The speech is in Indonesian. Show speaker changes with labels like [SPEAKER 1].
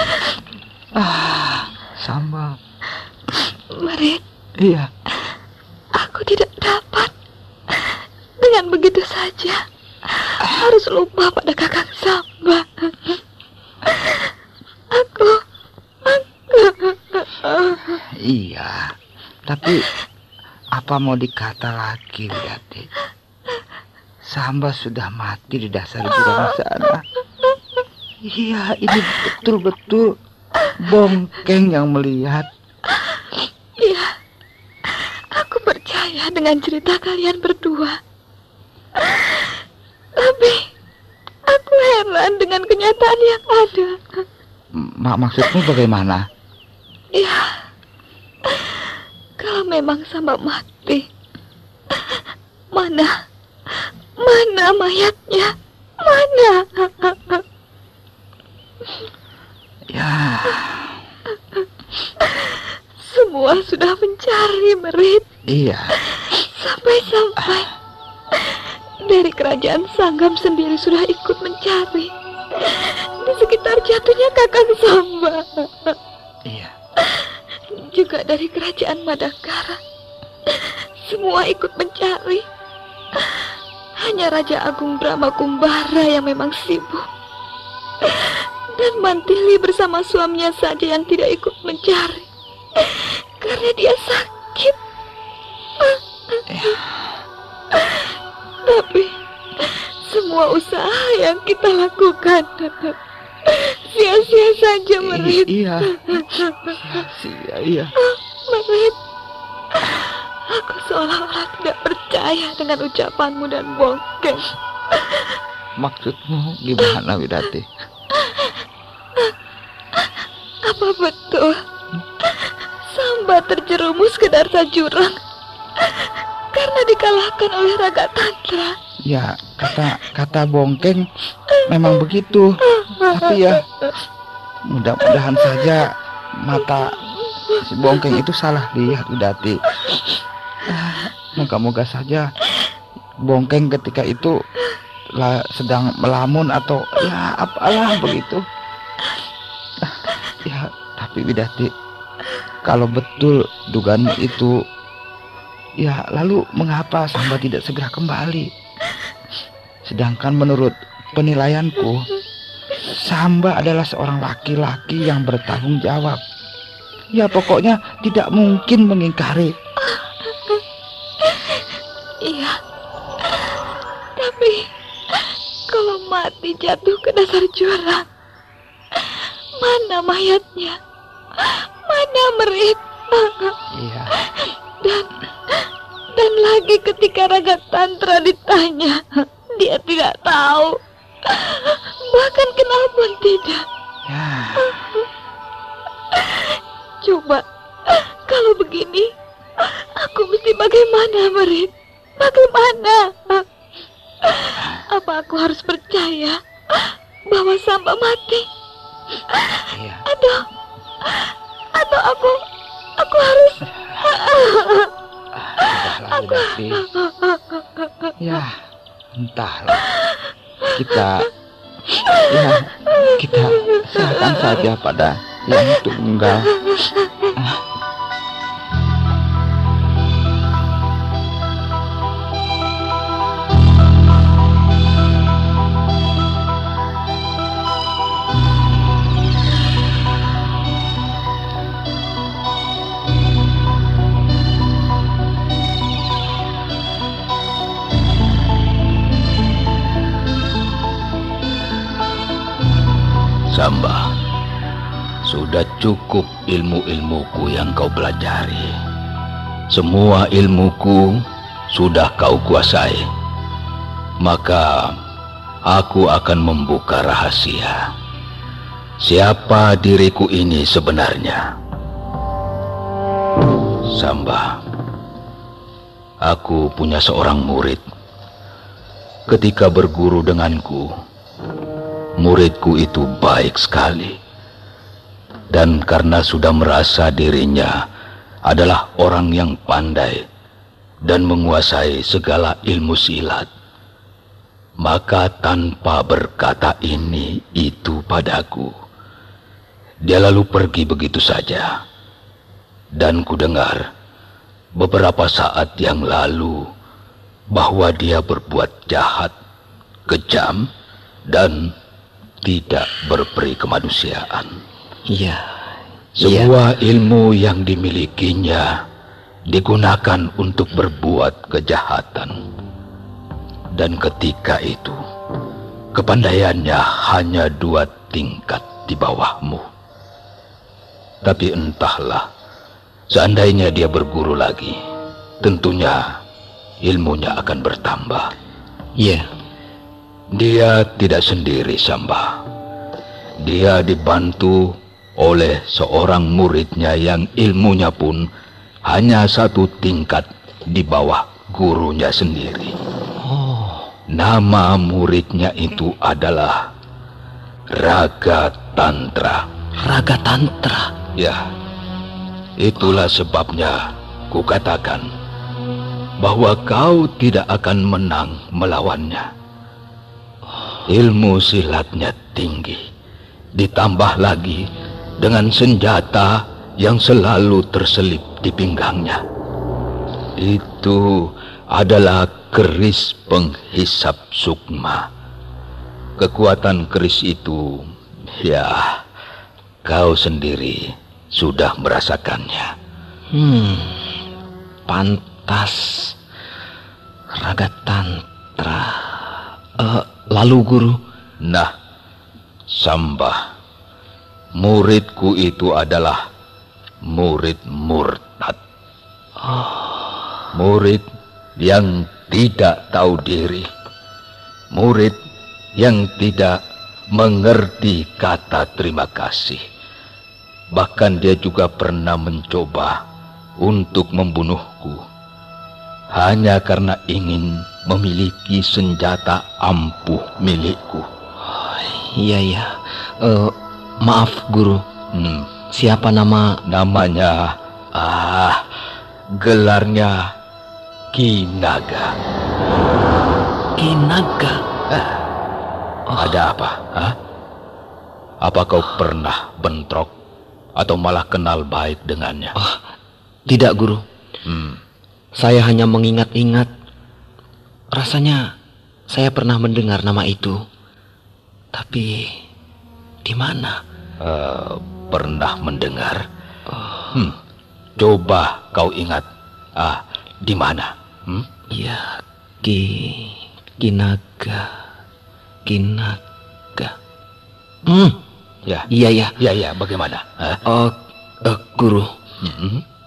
[SPEAKER 1] Ah, sama.
[SPEAKER 2] Merit.
[SPEAKER 1] Iya.
[SPEAKER 2] Aku tidak dapat dengan begitu saja harus lupa pada kakak Samba. Aku, aku.
[SPEAKER 1] Iya, tapi apa mau dikata lagi, Widati? Samba sudah mati di dasar jurang sana. Iya, ini betul-betul bongkeng yang melihat.
[SPEAKER 2] Iya, aku percaya dengan cerita kalian berdua. Tapi aku heran dengan kenyataan yang ada.
[SPEAKER 1] Mak maksudmu bagaimana?
[SPEAKER 2] Ya, kalau memang sama mati, mana, mana mayatnya? Mana?
[SPEAKER 1] Ya.
[SPEAKER 2] Semua sudah mencari Merit.
[SPEAKER 1] Iya.
[SPEAKER 2] Sampai-sampai dari kerajaan Sanggam sendiri sudah ikut mencari di sekitar jatuhnya kakak Samba.
[SPEAKER 1] Iya.
[SPEAKER 2] Juga dari kerajaan Madangkara. Semua ikut mencari. Hanya Raja Agung Brahma Kumbara yang memang sibuk. Dan Mantili bersama suaminya saja yang tidak ikut mencari. Karena dia sakit. Tapi semua usaha yang kita lakukan sia-sia saja, Merit.
[SPEAKER 1] Iya. Sia, iya.
[SPEAKER 2] Merit, aku seolah-olah tidak percaya dengan ucapanmu dan bongkeng.
[SPEAKER 1] Maksudmu gimana, Widati?
[SPEAKER 2] Apa betul Samba terjerumus ke dasar jurang karena dikalahkan oleh Raga Tantra?
[SPEAKER 1] Ya, kata kata bongkeng memang begitu. Tapi ya mudah-mudahan saja mata si bongkeng itu salah lihat Widati. Ah, Moga-moga saja bongkeng ketika itu lah, sedang melamun atau ya apalah begitu. Ya, tapi Widati, kalau betul dugaanmu itu, ya lalu mengapa Samba tidak segera kembali? Sedangkan menurut penilaianku, Samba adalah seorang laki-laki yang bertanggung jawab. Ya pokoknya tidak mungkin mengingkari.
[SPEAKER 2] Iya. Tapi kalau mati jatuh ke dasar jurang, mana mayatnya? Mana merit?
[SPEAKER 1] Iya.
[SPEAKER 2] Dan dan lagi ketika Raga Tantra ditanya, dia tidak tahu. Bahkan kenal pun tidak.
[SPEAKER 1] Ya.
[SPEAKER 2] Coba kalau begini, aku mesti bagaimana, Merit? Bagaimana? Apa aku harus percaya bahwa Samba mati?
[SPEAKER 1] Iya.
[SPEAKER 2] Atau atau aku aku harus
[SPEAKER 1] Sudahlah, Widati. Ya, entahlah. Kita ya kita serahkan saja pada yang tunggal.
[SPEAKER 3] Samba, sudah cukup ilmu-ilmuku yang kau pelajari. Semua ilmuku sudah kau kuasai. Maka aku akan membuka rahasia. Siapa diriku ini sebenarnya? Samba, aku punya seorang murid. Ketika berguru denganku, muridku itu baik sekali. Dan karena sudah merasa dirinya adalah orang yang pandai dan menguasai segala ilmu silat, maka tanpa berkata ini itu padaku, dia lalu pergi begitu saja. Dan ku dengar beberapa saat yang lalu bahwa dia berbuat jahat, kejam, dan tidak berperi kemanusiaan.
[SPEAKER 4] Iya.
[SPEAKER 3] Semua ilmu yang dimilikinya digunakan untuk berbuat kejahatan. Dan ketika itu, kepandaiannya hanya dua tingkat di bawahmu. Tapi entahlah, seandainya dia berguru lagi, tentunya ilmunya akan bertambah.
[SPEAKER 4] Iya.
[SPEAKER 3] Dia tidak sendiri, Samba. Dia dibantu oleh seorang muridnya yang ilmunya pun hanya satu tingkat di bawah gurunya sendiri.
[SPEAKER 4] Oh.
[SPEAKER 3] Nama muridnya itu adalah Raga Tantra.
[SPEAKER 4] Raga Tantra?
[SPEAKER 3] Ya, itulah sebabnya kukatakan bahwa kau tidak akan menang melawannya. Ilmu silatnya tinggi, ditambah lagi dengan senjata yang selalu terselip di pinggangnya. Itu adalah keris penghisap sukma. Kekuatan keris itu, ya, kau sendiri sudah merasakannya.
[SPEAKER 4] Hmm, pantas. Raga Tantra. Uh, lalu guru?
[SPEAKER 3] Nah, Sambah, muridku itu adalah murid murtad. Murid yang tidak tahu diri. Murid yang tidak mengerti kata terima kasih. Bahkan dia juga pernah mencoba untuk membunuhku. Hanya karena ingin memiliki senjata ampuh milikku.
[SPEAKER 4] Iya, iya. Uh, maaf, guru.
[SPEAKER 3] Hmm.
[SPEAKER 4] Siapa nama?
[SPEAKER 3] Namanya, ah, gelarnya Kinaga.
[SPEAKER 4] Kinaga?
[SPEAKER 3] Eh, oh. Ada apa? Hah? Apa kau pernah bentrok atau malah kenal baik dengannya?
[SPEAKER 4] Oh, tidak, guru.
[SPEAKER 3] Hmm.
[SPEAKER 4] Saya hanya mengingat-ingat. Rasanya saya pernah mendengar nama itu. Tapi di mana?
[SPEAKER 3] Uh, pernah mendengar? Oh. Hmm. Coba kau ingat. Ah, di mana? Hmm?
[SPEAKER 4] Ya, Ki Kinaga. Kinaga. Hmm.
[SPEAKER 3] Ya.
[SPEAKER 4] Iya, ya.
[SPEAKER 3] Iya, ya. Bagaimana?
[SPEAKER 4] Huh? Oh, uh, guru. Hmm.